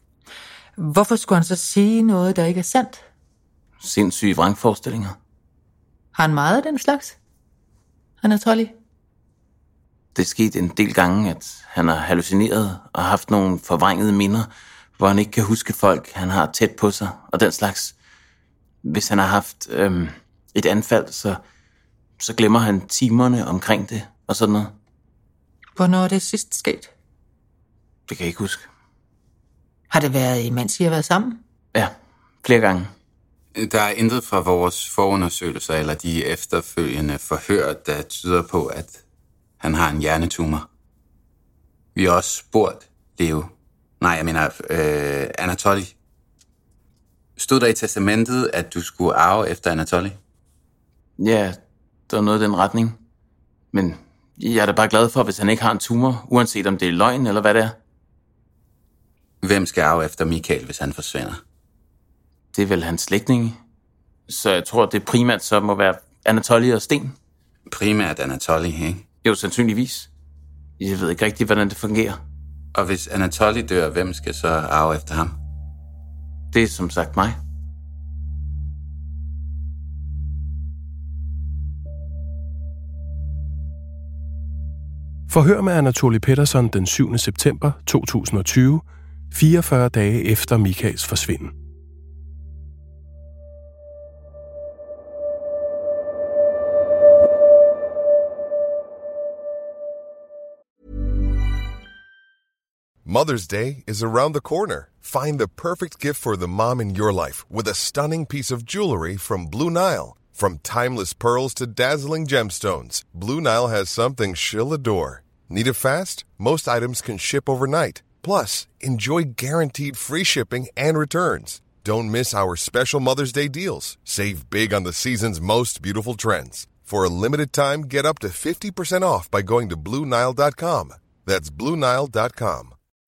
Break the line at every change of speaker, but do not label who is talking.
hvorfor skulle han så sige noget, der ikke er sandt?
Sindssyge vrangforestillinger.
Har han meget af den slags? Anatoly?
Det er sket en del gange, at han har hallucineret og haft nogle forvrængede minder, hvor han ikke kan huske folk, han har tæt på sig og den slags. Hvis han har haft øhm, et anfald, så, så glemmer han timerne omkring det og sådan noget.
Hvornår er det sidst sket?
Det kan jeg ikke huske.
Har det været, imens I har været sammen?
Ja, flere gange.
Der er intet fra vores forundersøgelser eller de efterfølgende forhør, der tyder på, at han har en hjernetumor. Vi har også spurgt Leo, nej, jeg mener øh, Anatoly. Stod der i testamentet, at du skulle arve efter Anatoly?
Ja, der er noget i den retning. Men jeg er da bare glad for, hvis han ikke har en tumor, uanset om det er løgn eller hvad det er.
Hvem skal arve efter Michael, hvis han forsvinder?
Det er vel hans slægtninge. Så jeg tror, det primært så må være Anatoly og Sten.
Primært Anatoly, ikke?
Jo, sandsynligvis. Jeg ved ikke rigtig, hvordan det fungerer.
Og hvis Anatoly dør, hvem skal så arve efter ham?
Det er som sagt mig.
Forhør med Anatoly Pettersson den 7. september 2020, 44 dage efter Michaels forsvinden.
Mother's Day is around the corner. Find the perfect gift for the mom in your life with a stunning piece of jewelry from Blue Nile. From timeless pearls to dazzling gemstones, Blue Nile has something she'll adore. Need it fast? Most items can ship overnight. Plus, enjoy guaranteed free shipping and returns. Don't miss our special Mother's Day deals. Save big on the season's most beautiful trends. For a limited time, get up to 50% off by going to BlueNile.com. That's BlueNile.com.